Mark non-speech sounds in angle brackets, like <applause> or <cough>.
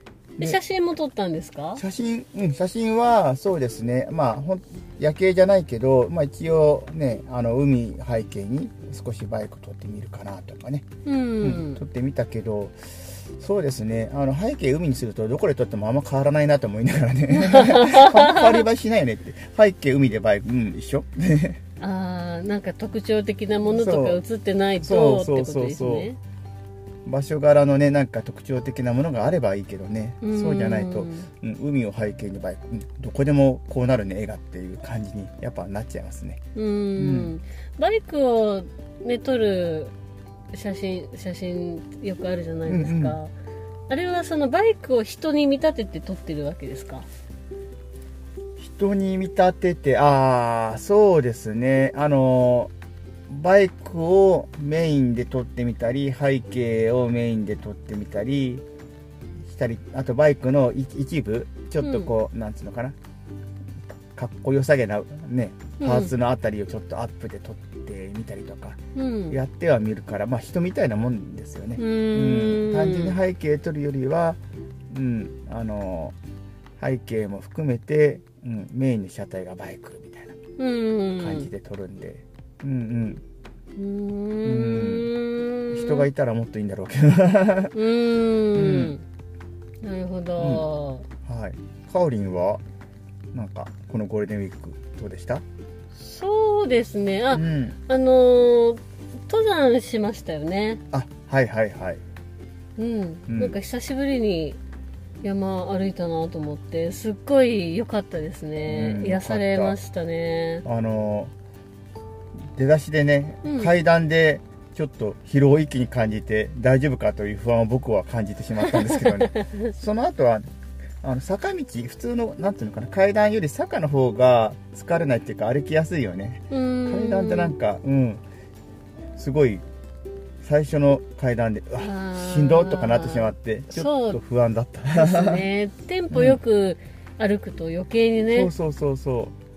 でで写真も撮ったんですか写真、うん、写真はそうですね、まあ、ほん夜景じゃないけど、まあ、一応ね、あの海背景に少しバイク撮ってみるかなとかね、ううん撮っんてみたけど、そうですね、あの背景海にすると、どこで撮ってもあんま変わらないなと思いながらね、 <laughs> 変わり映えしないよねって、背景海でバイク、うん、一緒あーなんか特徴的なものとかそう写ってないそとうってことそうですそうね場所柄のね、なんか特徴的なものがあればいいけどね、そうじゃないとう。んうん、海を背景にバイク、うん、どこでもこうなるね映画っていう感じにやっぱなっちゃいますねうん、バイクをね撮る写真写真よくあるじゃないですか、うんあれはそのバイクを人に見立てて撮ってるわけですか人に見立ててああそうですねあのバイクをメインで撮ってみたり背景をメインで撮ってみたりしたりあとバイクのい一部ちょっとこう、なんつうのかなかっこよさげなねパーツのあたりをちょっとアップで撮ってみたりとか、うんやってはみるからまあ人みたいなもんですよね、ううんん単純に背景撮るよりは、うん、あの背景も含めて、うん、メインの車体がバイクみたいなうん感じで撮るんで、うんううんん、人がいたらもっといいんだろうけど <laughs> はうん、なるほど、いかおりんはなんかこのゴールデンウィークどうでしたそうですねあ、うん、あのー登山しましたよねあはいはいはいうん、うんなんか久しぶりに山歩いたなと思ってすっごい良かったですね、うん癒されましたねあの出だしでね、うん階段でちょっと疲労を一気に感じて大丈夫かという不安を僕は感じてしまったんです <laughs> けどねその後はあの坂道普通のなんていうのかな階段より坂の方が疲れないっていうか歩きやすいよねうん階段ってなんかうんすごい最初の階段でうわあーしんどっとかなってしまってちょそっうと不安だったですねテンポよく歩くと余計にね、 <laughs> そうそうそうそ